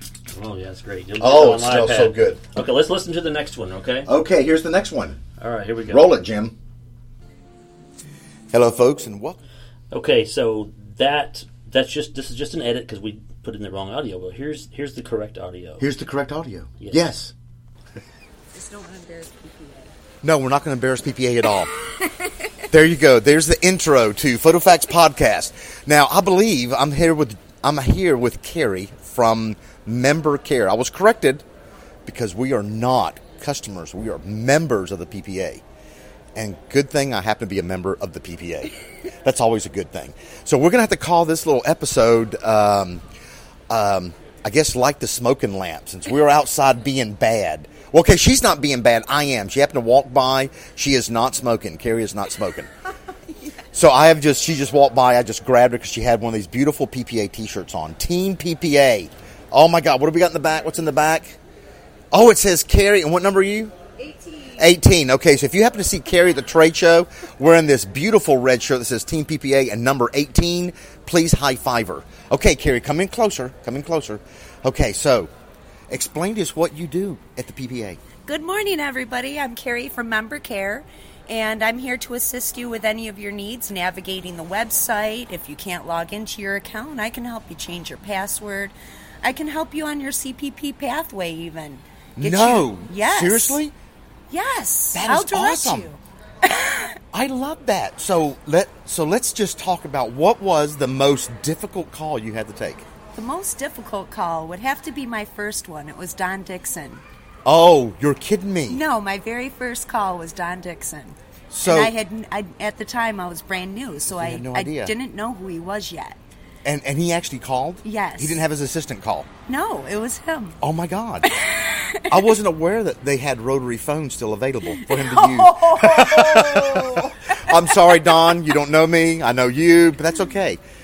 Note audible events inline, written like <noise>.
Oh yeah, it's great. You'll get Oh, it it on smells iPad. so good. Okay, let's listen to the next one. Okay. Okay, here's the next one. All right, here we go. Roll it, Jim. Hello, folks, and welcome. Okay, so that that's just this is just an edit because we put in the wrong audio. But here's here's the correct audio. Here's the correct audio. Yes. Just don't want to embarrass PPA. No, we're not going to embarrass PPA at all. <laughs> there you go. There's the intro to PhotoFax podcast. Now, I believe I'm here with I'm here with Carrie from Member Care. I was corrected because we are not customers. We are members of the PPA. And good thing I happen to be a member of the <laughs> PPA. That's always a good thing. So we're going to have to call this little episode um, um, I guess like the smoking lamp since we were outside being bad. Well, okay, she's not being bad. I am. She happened to walk by. She is not smoking. Carrie is not smoking. So I have just she just walked by. I just grabbed her because she had one of these beautiful PPA T-shirts on. Team PPA. Oh my God, what have we got in the back? What's in the back? Oh, it says Carrie. And what number are you? 18. Okay, so if you happen to see Carrie at the trade show wearing this beautiful red shirt that says Team PPA and number 18, please high five her. Okay, Carrie, come in closer. Come in closer. Okay, so explain to us what you do at the PPA. Good morning, everybody. I'm Carrie from Member Care, and I'm here to assist you with any of your needs navigating the website. If you can't log into your account, I can help you change your password. I can help you on your CPP pathway, even. Get no. You, yes. Seriously? Yes. That I'll is direct awesome. you. I love that. So let so let's just talk about what was the most difficult call you had to take. The most difficult call would have to be my first one. It was Don Dixon. Oh, you're kidding me. No, my very first call was Don Dixon. So- and I had I, at the time I was brand new, so I, had no I idea. didn't know who he was yet. And and he actually called? Yes. He didn't have his assistant call. No, it was him. Oh my God. I wasn't aware that they had rotary phones still available for <laughs> him to use. Oh, I'm sorry, Don. You don't know me. I know you, but that's okay.